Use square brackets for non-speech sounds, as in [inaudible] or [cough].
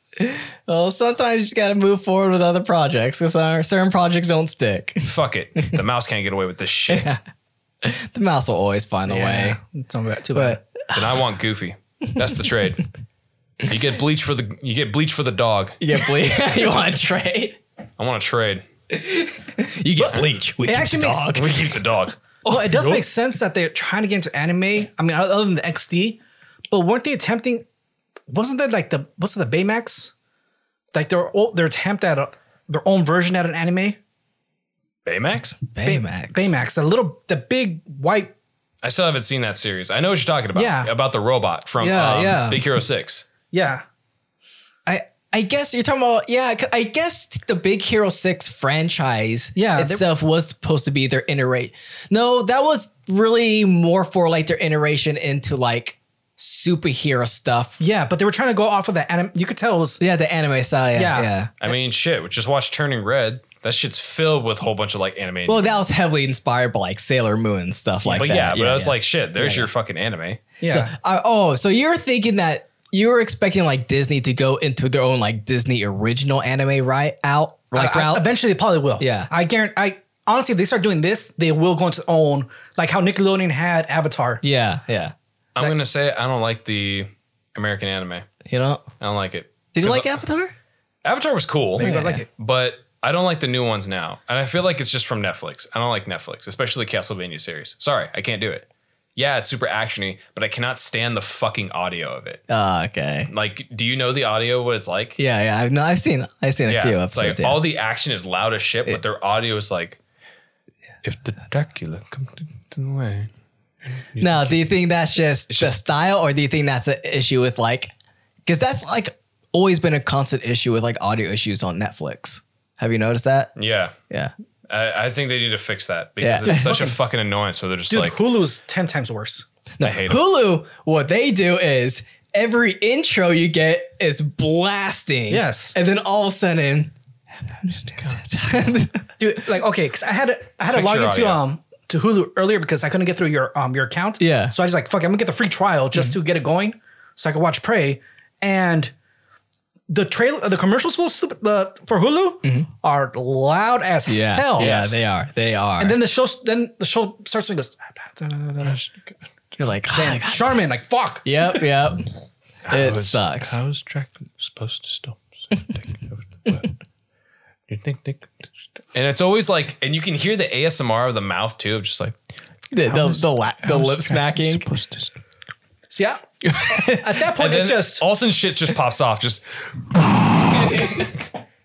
Well, sometimes you just got to move forward with other projects because certain projects don't stick. [laughs] Fuck it. The mouse can't get away with this shit. The mouse will always find a way. It's not bad, too bad. But Then I want Goofy. That's the trade. You get bleach for the you get bleach for the dog. you get bleach. [laughs] you want to trade? I want to trade. You get bleach. We It keep actually the makes- dog. We keep the dog. Well, Oh, it does Nope. make sense that they're trying to get into anime. I mean, other than the XD, but weren't they attempting? Wasn't that like the what's the Baymax? Like their o- their attempt at a, their own version at an anime. Baymax? Baymax. Baymax, the little, the big white. I still haven't seen that series. I know what you're talking about. Yeah. About the robot from Yeah, um, yeah. Big Hero 6. Yeah, I I guess you're talking about yeah. 'cause I guess the Big Hero Six franchise Yeah, they- itself was supposed to be their iterate. No, that was really more for like their iteration into like superhero stuff. yeah. But they were trying to go off of that anime. You could tell it was. Yeah, the anime style. Yeah, yeah. Yeah. I mean, shit, just watch Turning Red. That shit's filled with a whole bunch of like anime. Well, that was heavily inspired by like Sailor Moon and stuff like but that. yeah, but I was yeah. like, shit, there's your fucking anime. Yeah, So, I- oh, so you're thinking that you were expecting like Disney to go into their own like Disney original anime right out like I- I- route. eventually, they probably will. Yeah. I guarantee. I honestly, if they start doing this, they will go into own like how Nickelodeon had Avatar. yeah, yeah. I'm going to say I don't like the American anime. I You know, don't like it. did you 'Cause like Avatar? Avatar was cool. Maybe I like it. But I don't like the new ones now. And I feel like it's just from Netflix. I don't like Netflix, especially the Castlevania series. Sorry, I can't do it. Yeah, it's super actiony, but I cannot stand the fucking audio of it. Oh, okay. Like, do you know the audio what it's like? Yeah, yeah. I've no, I've seen I've seen a Yeah, few it's like episodes. yeah. all the action is loud as shit, but their audio is like, if the Dracula comes to the way. now, do you think that's just the just- style, or do you think that's an issue with like? Because that's like always been a constant issue with like audio issues on Netflix. Have you noticed that? Yeah, Yeah. I, I think they need to fix that because Yeah. it's [laughs] such a fucking annoyance. So they're just Dude, like, Hulu's ten times worse. No, I hate it. Hulu. What they do is every intro you get is blasting. Yes. And then all of [laughs] a sudden. dude like okay because i had to i had to Fix log your into audio. um to hulu earlier because i couldn't get through your um your account Yeah. so i was like fuck i'm gonna get the free trial just to get it going so i could watch prey and the trailer the commercials for, Sup- the, for hulu are loud as hell Yes. are. They are. And then then the show then the show starts and goes "Ah, you're like, oh, my and God. charmin like fuck yep, yep. It sucks. is Dracula supposed to stop? [laughs] you think, think, and it's always like, and you can hear the ASMR of the mouth too, of just like The, the, the, la- the lip smacking. see I, at that point And it's then just all of a sudden shit just pops off, [laughs] just